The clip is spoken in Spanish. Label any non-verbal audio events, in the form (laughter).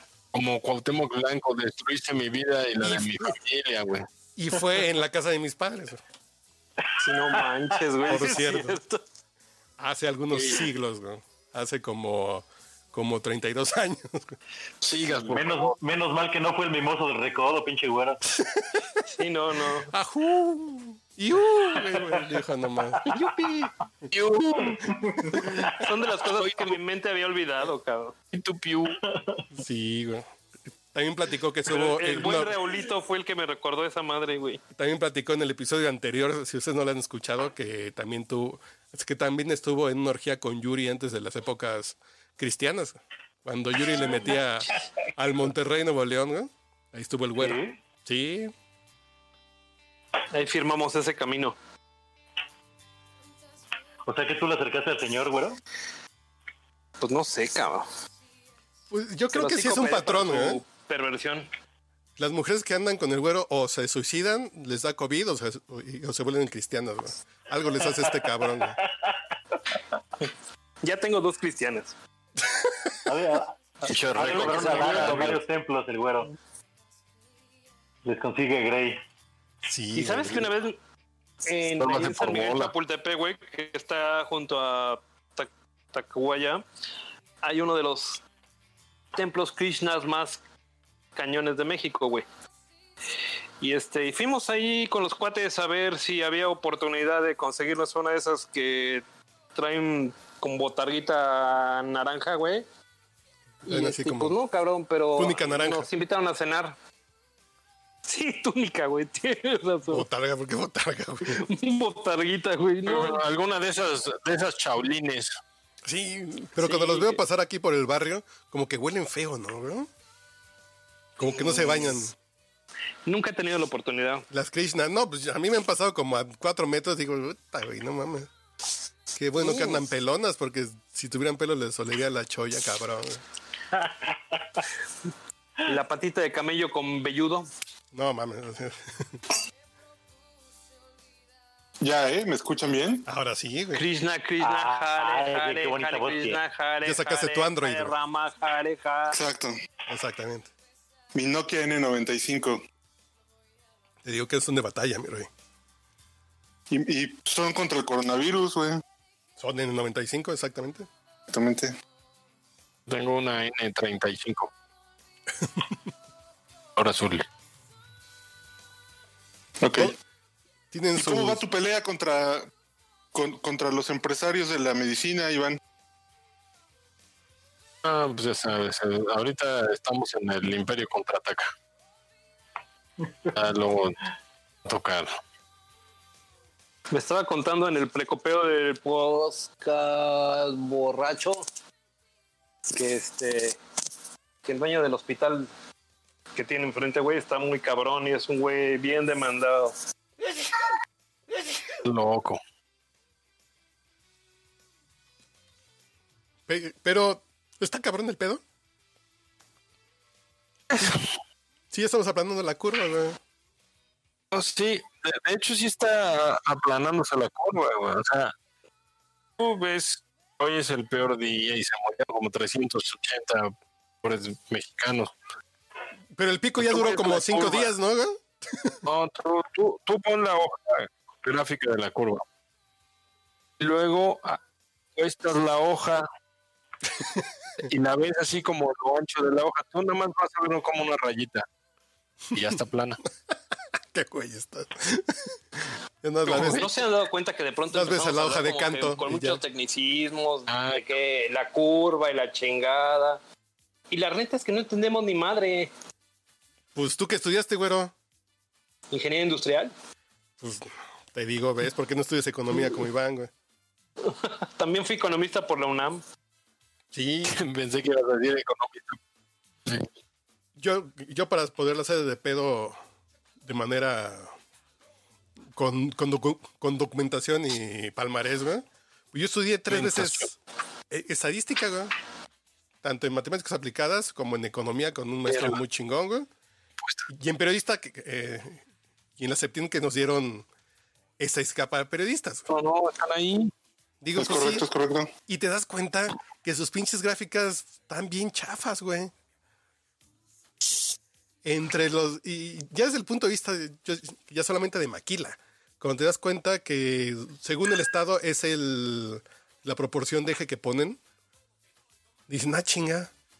Como Cuauhtémoc Blanco, destruiste mi vida y la de mi familia, güey. Y fue en la casa de mis padres. Si no manches, güey. Por sí es cierto. Hace algunos siglos, güey. Hace como, como 32 años. güey. Sigas, por Menos, favor. menos mal que no fue el mimoso del recodo, pinche güero. Sí, no, no. ¡Ajú! ¡Iú! Güey, güey, vieja nomás. (laughs) Yupi. Piu, Son de las cosas que mi mente había olvidado, cabrón. y tu piu. Sí, güey. También platicó que Pero estuvo. el en buen una- Raulito fue el que me recordó esa madre, güey. también platicó en el episodio anterior, si ustedes no lo han escuchado, que también tú, es que también estuvo en una orgía con Yuri antes de las épocas cristianas, cuando Yuri le metía al Monterrey Nuevo León, ¿no? ahí estuvo el güero. Sí, Ahí firmamos ese camino. O sea que tú le acercaste al señor, güero. Pues no sé, cabrón. Pues yo creo que sí es un patrón, ¿eh? Perversión. Las mujeres que andan con el güero o se suicidan, les da COVID o se, o- y- o se vuelven cristianas, güey. Algo les hace este cabrón, güey. Ya tengo dos cristianas. Había, Pinche había récord. comprado una daga de varios templos el güero. Les consigue Grey. Sí. Y sabes que güey. una vez en, Sálvate ahí en por San Miguel bola. Chapultepec, güey, que está junto a Ta- Tacubaya, hay uno de los templos Krishnas más cañones de México, güey. Y este, y fuimos ahí con los cuates a ver si había oportunidad de conseguirnos una de esas que traen con botarguita naranja, güey. Y Traen así así como pues no, cabrón, pero túnica naranja. nos invitaron a cenar. (laughs) Sí, túnica, güey, tienes razón. Botarga, ¿por qué botarga, güey? Botarguita, güey. No, Pero Alguna de esas, de esas chaulines. Sí, pero cuando los veo pasar aquí por el barrio, como que huelen feo, ¿no, bro? Como que no se bañan. nunca he tenido la oportunidad. Las Krishna, no, pues a mí me han pasado como a cuatro metros, digo, puta, güey, no mames. Qué bueno que andan pelonas, porque si tuvieran pelo les olería la cholla, cabrón. La patita de camello con velludo. No mames. Ya, ¿eh? ¿Me escuchan bien? (laughs) Ahora sí, güey. Krishna, Krishna, Ah, Hare, ay, Hare, qué bonita Hare, voz Krishna, Hare. Ya sacaste Hare, tu Android, Hare, bro. Rama, Hare, Hare. Exacto. Exactamente. Mi Nokia N95. Te digo que es un de batalla, mi rey. Y, y son contra el coronavirus, güey. Son en el 95, exactamente. Exactamente. Tengo una N35. Ahora azul. Ok. Tienen ¿Y su... cómo va tu pelea contra, con- contra los empresarios de la medicina, Iván? Ah, pues ya sabes, eh, ahorita estamos en el Imperio Contraataca. Ya luego tocar. Me estaba contando en el precopeo del podcast borracho que este que el dueño del hospital que tiene enfrente, güey, está muy cabrón y es un güey bien demandado. Loco. Pe- Pero, ¿está cabrón el (laughs) pedo? Sí, ya estamos hablando de la curva, güey. No, sí, de, de hecho sí está aplanándose la curva, güey. O sea, tú ves, hoy es el peor día y se murieron como 380 pobres mexicanos. Pero el pico ya Pues Tú duró ves como la cinco curva. días, ¿no? güey? No, tú, tú, tú pon la hoja gráfica de la curva. Y luego ah, cuestas la hoja y la ves así como lo ancho de la hoja. Tú nada más vas a ver como una rayita y ya (laughs) está plana. Qué güey estás. (laughs) Ya nada más la Pues, ves. no se han dado cuenta que de pronto Las ves empezamos en la a hoja hablar de como que canto con y ya. muchos tecnicismos Ah, de que la curva y la chingada y la neta es que no entendemos ni madre Pues tú que estudiaste, güero. ingeniería industrial Pues te digo, ¿ves? ¿Por qué no estudias economía como Iván, güey? también fui economista por la UNAM Sí, (laughs) Pensé que ibas a decir economista. yo, yo para poderla hacer de pedo de manera con, con docu- con documentación y palmarés, güey. Pues yo estudié tres veces eh, estadística, güey. Tanto en matemáticas aplicadas como en economía con un maestro muy chingón, güey. Y en periodista, que- que, eh, y en la septién que nos dieron esa escapa de periodistas. güey. No, no, están ahí. Digo, Es pues, sí, correcto, es correcto. y te das cuenta que sus pinches gráficas están bien chafas, güey. Entre los. Y ya desde el punto de vista, de- yo- ya solamente de Maquila. Cuando te das cuenta que, según el Estado, es el la proporción de eje que ponen. Dicen, ah, chinga.